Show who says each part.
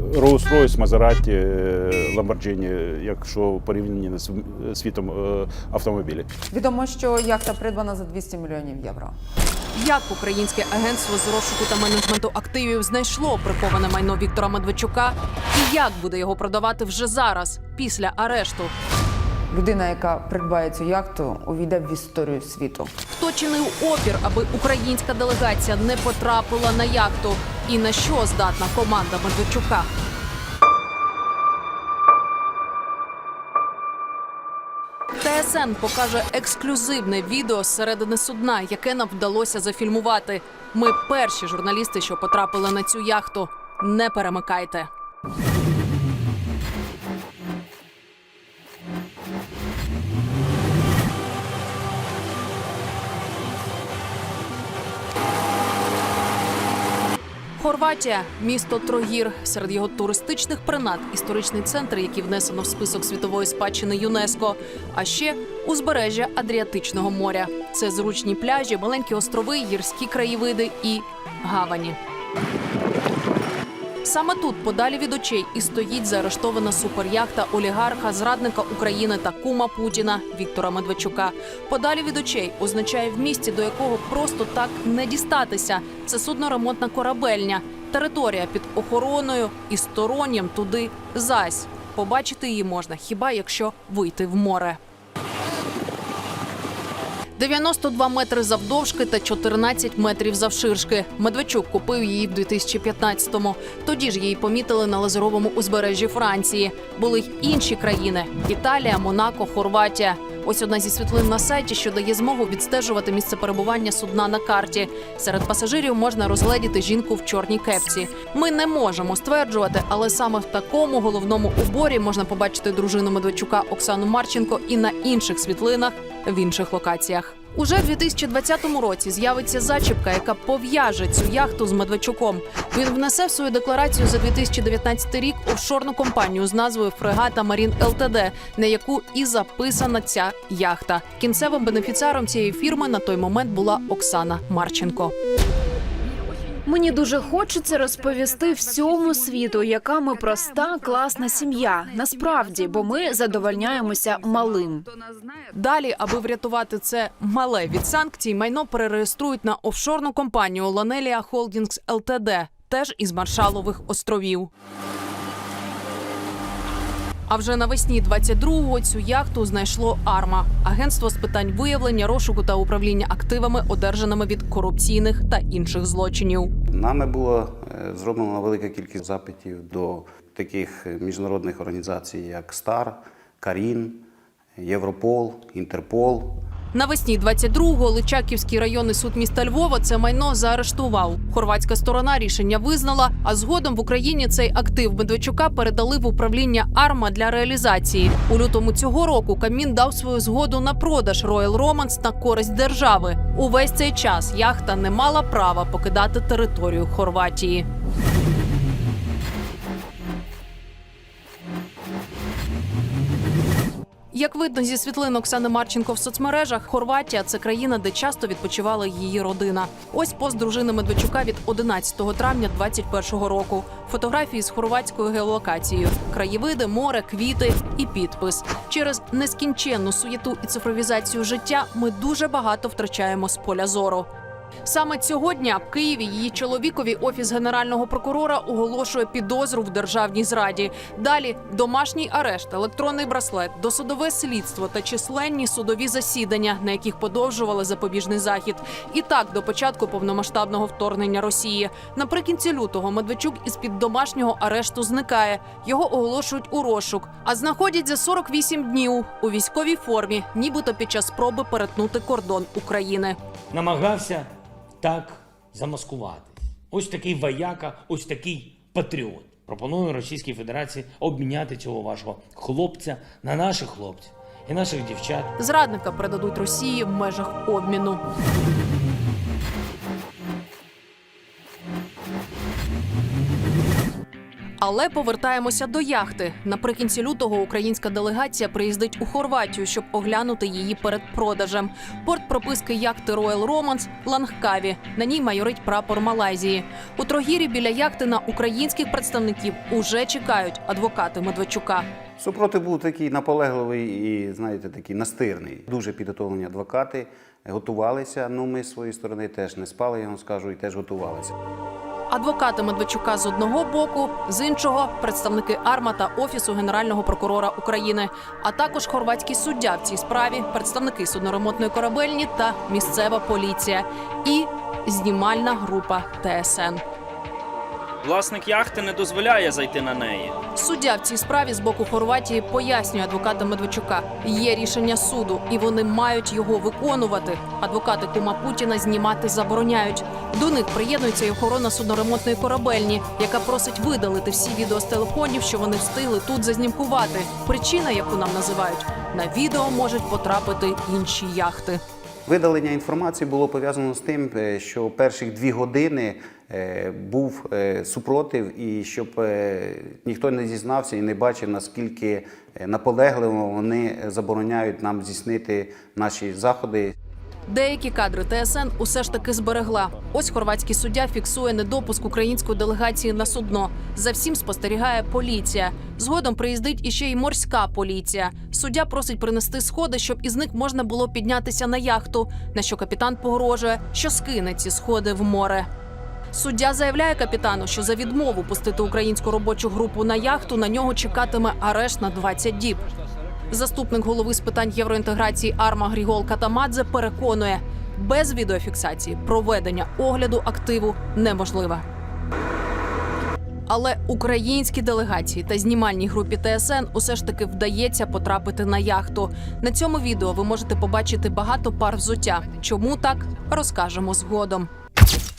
Speaker 1: Rolls-Royce, Maserati, Lamborghini, якщо порівняні з світом е, автомобілів.
Speaker 2: Відомо, що яхта придбана за 200 мільйонів євро.
Speaker 3: Як українське агентство з розшуку та менеджменту активів знайшло приховане майно Віктора Медведчука, і як буде його продавати вже зараз, після арешту?
Speaker 2: Людина, яка придбає цю яхту, увійде в історію світу.
Speaker 3: Хто чинив опір, аби українська делегація не потрапила на яхту? І на що здатна команда Медведчука? ТСН покаже ексклюзивне відео з середини судна, яке нам вдалося зафільмувати. Ми перші журналісти, що потрапили на цю яхту. Не перемикайте. Хорватія місто Трогір. Серед його туристичних принад історичний центр, який внесено в список світової спадщини ЮНЕСКО. А ще узбережжя Адріатичного моря. Це зручні пляжі, маленькі острови, гірські краєвиди і гавані. Саме тут, подалі від очей, і стоїть заарештована суперяхта олігарха, зрадника України та кума Путіна Віктора Медведчука. Подалі від очей означає в місті, до якого просто так не дістатися. Це судноремонтна корабельня, територія під охороною і стороннім туди зась. Побачити її можна хіба якщо вийти в море. 92 метри завдовжки та 14 метрів завширшки. Медведчук купив її в 2015-му. Тоді ж її помітили на лазеровому узбережжі Франції. Були й інші країни: Італія, Монако, Хорватія. Ось одна зі світлин на сайті, що дає змогу відстежувати місце перебування судна на карті. Серед пасажирів можна розгледіти жінку в чорній кепці. Ми не можемо стверджувати, але саме в такому головному уборі можна побачити дружину Медведчука Оксану Марченко і на інших світлинах в інших локаціях. Уже в 2020 році з'явиться зачіпка, яка пов'яже цю яхту з Медведчуком. Він внесе в свою декларацію за 2019 рік офшорну компанію з назвою Фрегата Марін ЛТД, на яку і записана ця яхта. Кінцевим бенефіціаром цієї фірми на той момент була Оксана Марченко.
Speaker 4: Мені дуже хочеться розповісти всьому світу, яка ми проста, класна сім'я. Насправді, бо ми задовольняємося малим.
Speaker 3: Далі, аби врятувати це мале від санкцій, майно перереєструють на офшорну компанію Ланелія Холдінгс ЛТД, теж із Маршалових островів. А вже навесні 22-го цю яхту знайшло Арма агентство з питань виявлення, розшуку та управління активами, одержаними від корупційних та інших злочинів.
Speaker 5: Нами було е, зроблено велика кількість запитів до таких міжнародних організацій, як СТАР, Карін, Європол, Інтерпол.
Speaker 3: Навесні 22-го Личаківський районний суд міста Львова це майно заарештував. Хорватська сторона рішення визнала. А згодом в Україні цей актив Медведчука передали в управління Арма для реалізації. У лютому цього року Камін дав свою згоду на продаж Royal Romance на користь держави. Увесь цей час яхта не мала права покидати територію Хорватії. Як видно зі світлин Оксани Марченко в соцмережах, Хорватія це країна, де часто відпочивала її родина. Ось пост дружини Медведчука від 11 травня 2021 року. Фотографії з хорватською геолокацією, краєвиди, море, квіти і підпис. Через нескінченну суєту і цифровізацію життя ми дуже багато втрачаємо з поля зору. Саме цього дня в Києві її чоловікові офіс генерального прокурора оголошує підозру в державній зраді. Далі домашній арешт, електронний браслет, досудове слідство та численні судові засідання, на яких подовжували запобіжний захід. І так до початку повномасштабного вторгнення Росії. Наприкінці лютого Медведчук із під домашнього арешту зникає. Його оголошують у розшук, а знаходять за 48 днів у військовій формі, нібито під час спроби перетнути кордон України.
Speaker 6: намагався так замаскуватись. Ось такий вояка, ось такий патріот. Пропоную Російській Федерації обміняти цього вашого хлопця на наших хлопців і наших дівчат.
Speaker 3: Зрадника передадуть Росії в межах обміну. Але повертаємося до яхти. Наприкінці лютого українська делегація приїздить у Хорватію, щоб оглянути її перед продажем. Порт прописки яхти Royal Romance – Лангкаві. На ній майорить прапор Малайзії. У Трогірі біля яхти на українських представників уже чекають адвокати Медведчука.
Speaker 5: Супротив був такий наполегливий і, знаєте, такий настирний. Дуже підготовлені адвокати, готувалися. Ну, ми з своєї сторони теж не спали, я вам скажу, і теж готувалися.
Speaker 3: Адвокати Медведчука з одного боку, з іншого представники АРМА та офісу генерального прокурора України, а також хорватський суддя в цій справі, представники судноремонтної корабельні та місцева поліція і знімальна група ТСН.
Speaker 7: Власник яхти не дозволяє зайти на неї.
Speaker 3: Суддя в цій справі з боку Хорватії пояснює адвоката Медведчука. Є рішення суду, і вони мають його виконувати. Адвокати кума Путіна знімати забороняють. До них приєднується й охорона судноремонтної корабельні, яка просить видалити всі відео з телефонів, що вони встигли тут зазнімкувати. Причина, яку нам називають, на відео можуть потрапити інші яхти.
Speaker 5: Видалення інформації було пов'язано з тим, е, що перших дві години був е, супротив, і щоб е, ніхто не зізнався і не бачив, наскільки е, наполегливо вони забороняють нам здійснити наші заходи.
Speaker 3: Деякі кадри ТСН усе ж таки зберегла. Ось хорватський суддя фіксує недопуск української делегації на судно. За всім спостерігає поліція. Згодом приїздить іще й морська поліція. Суддя просить принести сходи, щоб із них можна було піднятися на яхту. На що капітан погрожує, що скине ці сходи в море. Суддя заявляє капітану, що за відмову пустити українську робочу групу на яхту на нього чекатиме арешт на 20 діб. Заступник голови з питань євроінтеграції Арма Грігол Катамадзе переконує, без відеофіксації проведення огляду активу неможливе. Але українській делегації та знімальній групі ТСН усе ж таки вдається потрапити на яхту. На цьому відео ви можете побачити багато пар взуття. Чому так розкажемо згодом.